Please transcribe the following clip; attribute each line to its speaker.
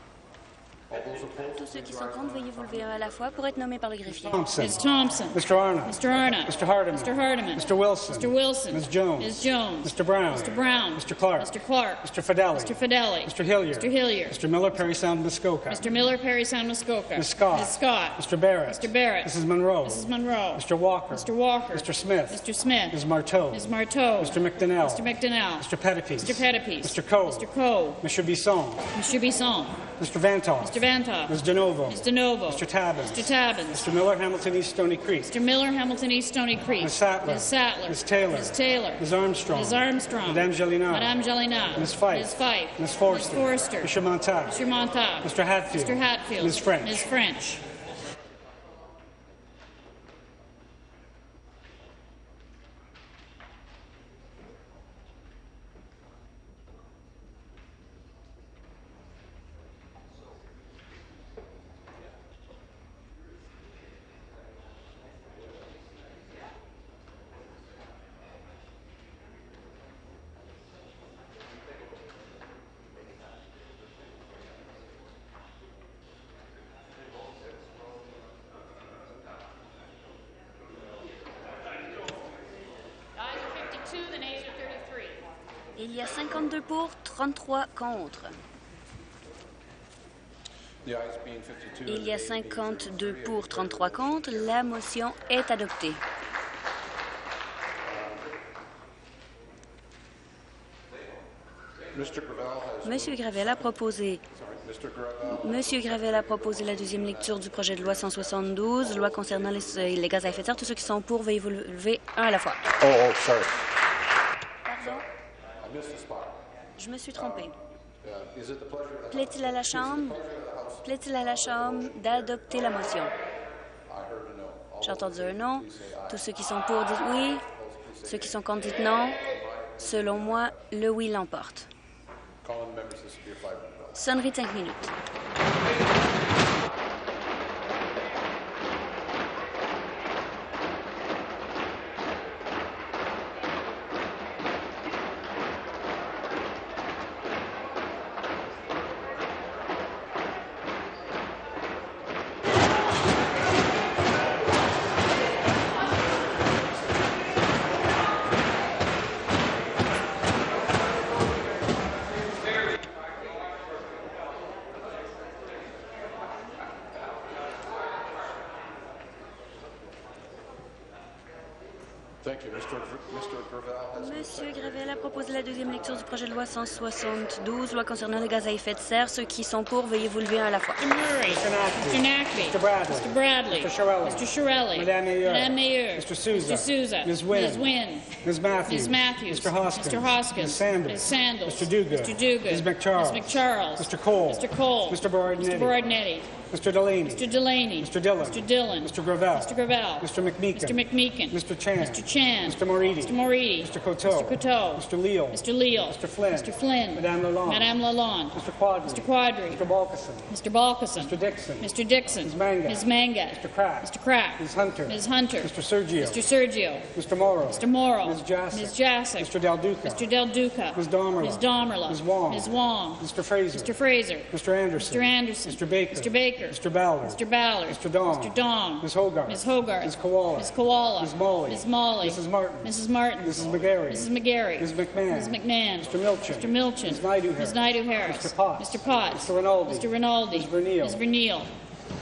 Speaker 1: Tous ceux qui sont contre, veuillez vous lever à la fois pour être nommés par le greffier.
Speaker 2: Thompson.
Speaker 3: Ms. Thompson.
Speaker 2: Mr. Arnott.
Speaker 3: Mr. Arnott.
Speaker 2: Mr. Hardiman.
Speaker 3: Mr. Hardiman.
Speaker 2: Mr. Wilson.
Speaker 3: Mr. Wilson.
Speaker 2: Ms. Jones.
Speaker 3: Ms. Jones.
Speaker 2: Mr. Brown.
Speaker 3: Mr. Brown.
Speaker 2: Mr. Clark.
Speaker 3: Mr. Clark.
Speaker 2: Mr. Fideli.
Speaker 3: Mr. Fideli.
Speaker 2: Mr. Hilliard.
Speaker 3: Mr. Hilliard.
Speaker 2: Mr. Miller, Perry Sound, Muskoka.
Speaker 3: Mr. Miller, Perry Sound, Muskoka.
Speaker 2: Ms. Scott.
Speaker 3: Ms. Scott.
Speaker 2: Mr. Barrett.
Speaker 3: Mr. Barrett.
Speaker 2: Mrs. Monroe.
Speaker 3: Mrs. Monroe.
Speaker 2: Mr. Walker.
Speaker 3: Mr. Walker.
Speaker 2: Mr. Smith.
Speaker 3: Mr. Smith.
Speaker 2: Ms. Marteau.
Speaker 3: Ms. Marteau.
Speaker 2: Mr. McDonnell.
Speaker 3: Mr. McDonnell.
Speaker 2: Mr. Pettipies.
Speaker 3: Mr. Pettipies.
Speaker 2: Mr. Coe.
Speaker 3: Mr. Coe.
Speaker 2: Mr. Bisson.
Speaker 3: Mr. Bisson.
Speaker 2: Mr. Vantoff.
Speaker 3: Mr. Vantoff.
Speaker 2: Ms. DeNovo.
Speaker 3: Ms. DeNovo.
Speaker 2: Mr. Tabbins.
Speaker 3: Mr. Tabbins.
Speaker 2: Mr. Miller, Hamilton East, Stony Creek.
Speaker 3: Mr. Miller, Hamilton East, Stony Creek.
Speaker 2: Ms. Sattler.
Speaker 3: Ms. Sattler.
Speaker 2: Ms. Taylor.
Speaker 3: Ms. Taylor.
Speaker 2: Ms. Armstrong.
Speaker 3: Ms. Armstrong.
Speaker 2: Madame Gélinas.
Speaker 3: Madame Gélinas.
Speaker 2: Ms. Fife.
Speaker 3: Ms. Fife.
Speaker 2: Ms. Forster.
Speaker 3: Ms. Forster.
Speaker 2: Mr. Montag.
Speaker 3: Mr. Montag.
Speaker 2: Mr. Hatfield.
Speaker 3: Mr. Hatfield.
Speaker 2: Ms. French.
Speaker 3: Ms. French.
Speaker 1: 33 contre.
Speaker 4: The ayes being 52.
Speaker 1: Il y a 52 pour, 33 contre. La motion est adoptée.
Speaker 4: Has.
Speaker 1: Monsieur Gravel a proposé. Monsieur Gravel a proposé la deuxième lecture du projet de loi 172, loi concernant les, les gaz à effet de serre. Tous ceux qui sont pour, veuillez vous lever un à la fois.
Speaker 4: Oh, oh, sorry.
Speaker 1: Pardon,
Speaker 4: I missed the spot.
Speaker 1: Je me suis trompée.
Speaker 4: Uh,
Speaker 1: Plaît-il à la Chambre? Plaît-il à la Chambre d'adopter la motion? J'ai entendu un non. Tous ceux qui sont pour dites oui. Ceux qui sont contre dites non. Selon moi, le oui l'emporte. Sonnerie de 5 minutes. 1972, loi concernant les gaz à effet de serre. Ceux qui sont pour, veuillez vous lever à la fois.
Speaker 3: Mr.
Speaker 2: Nackley.
Speaker 3: Mr. Nackley.
Speaker 2: Mr. Bradley.
Speaker 3: Mr. Bradley.
Speaker 2: Mr. Shirelli.
Speaker 3: Mr. Shirelli.
Speaker 2: Madame Mayer.
Speaker 3: Madame Mayer.
Speaker 2: Mr. Souza.
Speaker 3: Mr. Souza.
Speaker 2: Ms. Wynn.
Speaker 3: Ms. Wynn.
Speaker 2: Ms. Matthews.
Speaker 3: Ms. Matthews.
Speaker 2: Mr. Hoskins.
Speaker 3: Mr. Hoskins.
Speaker 2: Ms. Sanders.
Speaker 3: Ms. Sandals.
Speaker 2: Mr. Duguid.
Speaker 3: Mr. Duguid.
Speaker 2: Ms. McCharles.
Speaker 3: Ms. McCharles.
Speaker 2: Mr. Cole.
Speaker 3: Mr. Cole.
Speaker 2: Mr. Borodnetti.
Speaker 3: Mr. Borodnetti.
Speaker 2: Mr. Delaney.
Speaker 3: Mr. Delaney.
Speaker 2: Mr. Dillon.
Speaker 3: Mr. Dillon.
Speaker 2: Mr. Gravel.
Speaker 3: Mr. Gravel.
Speaker 2: Mr. McMeekin.
Speaker 3: Mr. McMeekin.
Speaker 2: Mr. Chan.
Speaker 3: Mr. Chan.
Speaker 2: Mr. Moridi.
Speaker 3: Mr. Moridi.
Speaker 2: Mr. Coteau.
Speaker 3: Mr. Coteau.
Speaker 2: Mr. Leal.
Speaker 3: Mr. Leal.
Speaker 2: Mr. Flynn.
Speaker 3: Mr. Flynn.
Speaker 2: Madame Lalonde.
Speaker 3: Madame Lalonde.
Speaker 2: Mr. Quadri.
Speaker 3: Mr. Quadri.
Speaker 2: Mr. Balkison.
Speaker 3: Mr. Balkison.
Speaker 2: Mr. Dixon.
Speaker 3: Mr. Dixon.
Speaker 2: Ms. Mangat.
Speaker 3: Ms. Mangat.
Speaker 2: Mr. Crack.
Speaker 3: Mr. Crack.
Speaker 2: Ms. Hunter.
Speaker 3: Ms. Hunter.
Speaker 2: Mr. Sergio.
Speaker 3: Mr. Sergio.
Speaker 2: Mr. Morrow.
Speaker 3: Mr. Morrow.
Speaker 2: Ms. Jassic.
Speaker 3: Ms. Jassic.
Speaker 2: Mr. Del Duca.
Speaker 3: Mr. Del Duca.
Speaker 2: Ms. Domerla.
Speaker 3: Ms. Domerla.
Speaker 2: Ms. Wong.
Speaker 3: Ms. Wong.
Speaker 2: Mr. Fraser.
Speaker 3: Mr. Fraser.
Speaker 2: Mr. Anderson.
Speaker 3: Mr. Anderson.
Speaker 2: Mr. Baker.
Speaker 3: Mr. Baker.
Speaker 2: Mr. Ballard.
Speaker 3: Mr. Ballard.
Speaker 2: Mr. Dong.
Speaker 3: Mr. Dong.
Speaker 2: Ms. Hogarth.
Speaker 3: Ms. Hogarth.
Speaker 2: Ms. Koala.
Speaker 3: Ms. Koala.
Speaker 2: Ms. Molly.
Speaker 3: Ms. Molly.
Speaker 2: Mrs. Martin.
Speaker 3: Mrs. Martin.
Speaker 2: Mrs. McGarry.
Speaker 3: Mrs. McGarry.
Speaker 2: Ms. McMahon.
Speaker 3: Ms. McMahon.
Speaker 2: Mr. Milchin.
Speaker 3: Mr. Milchin.
Speaker 2: Ms.
Speaker 3: Ms. Naidu-Harris.
Speaker 2: Mr. Potts.
Speaker 3: Mr. Potts.
Speaker 2: Mr. Rinaldi.
Speaker 3: Mr. Rinaldi.
Speaker 2: Ms. Vernile.
Speaker 3: Ms. Vernile.